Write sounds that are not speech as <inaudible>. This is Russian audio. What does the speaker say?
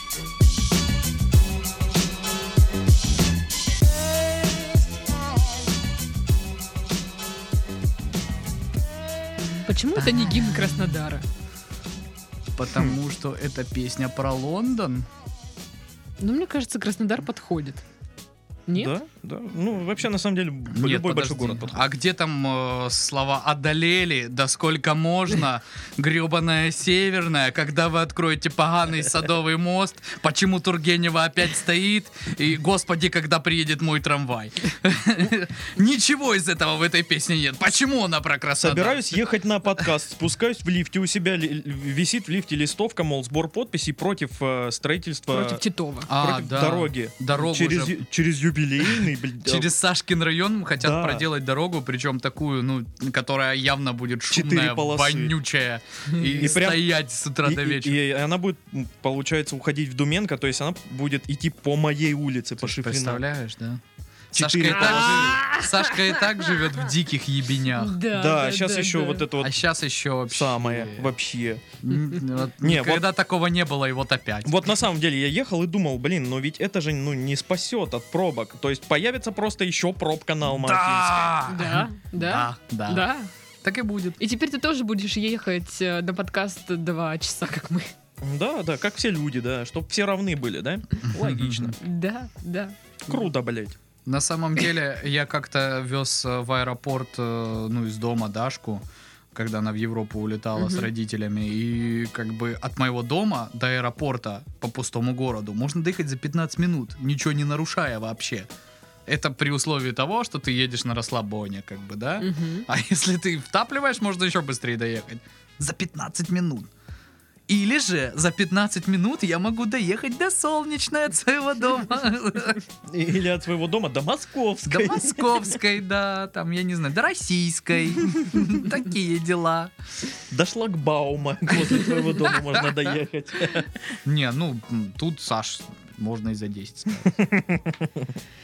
Почему это не гимн Краснодара? Потому что это песня про Лондон. Ну, мне кажется, Краснодар подходит. Нет? Да, да. Ну, вообще, на самом деле, б- Нет, любой подожди. большой город подходит. А где там э, слова одолели, да сколько <laughs> можно, гребаная северная, когда вы откроете поганый садовый мост, почему Тургенева опять стоит, и господи, когда приедет мой трамвай. <laughs> Ничего из этого в этой песне нет. Почему она про красоту? Собираюсь ехать на подкаст, спускаюсь в лифте, у себя ли- л- висит в лифте листовка, мол, сбор подписей против э, строительства... Против Титова. против дороги. А, Дорогу через, уже ю- через юбилейный, блин, э, <laughs> да, Через Сашкин район хотят Да. проделать дорогу, причем такую, ну, которая явно будет Четыре шумная, полосы. вонючая, и, И прям- стоять с утра и, до и- вечера. и она будет, м, получается, уходить в Думенко, то есть она будет идти по моей улице, по Шифрину. Представляешь, да? Сашка Четыре и, так живет, Сашка и так живет в диких ебенях. Да, Да, сейчас еще да. вот это вот А сейчас еще вообще... самое вообще. Н- вот Не, Никогда такого не было, и вот опять. Вот на самом деле я ехал и думал, блин, но ведь это же ну не спасет от пробок. То есть появится просто еще пробка на Алматинск. Да, да, да, да. да. Так и будет. И теперь ты тоже будешь ехать э, на подкаст два часа, <laughs> как мы. Да, да, как все люди, да, чтобы все равны были, да? Логично. Да, да. Круто, блядь. На самом деле, я как-то вез э, в аэропорт, э, ну, из дома Дашку, когда она в Европу улетала с Мгм. родителями. И как бы от моего дома до аэропорта по пустому городу можно доехать за 15 минут, ничего не нарушая вообще. Это при условии того, что ты едешь на расслабоне, как бы, да? Мгм. А если ты втапливаешь, можно еще быстрее доехать. За 15 минут. Или же за 15 минут я могу доехать до Солнечной от своего дома. И- Или от своего дома До до Московской. московской, да, там, я не знаю, до <laughs> российской. Такие дела. До шлагбаума. Возле твоего дома можно доехать. Не, ну, м, тут, Саш, можно и за 10. сказать.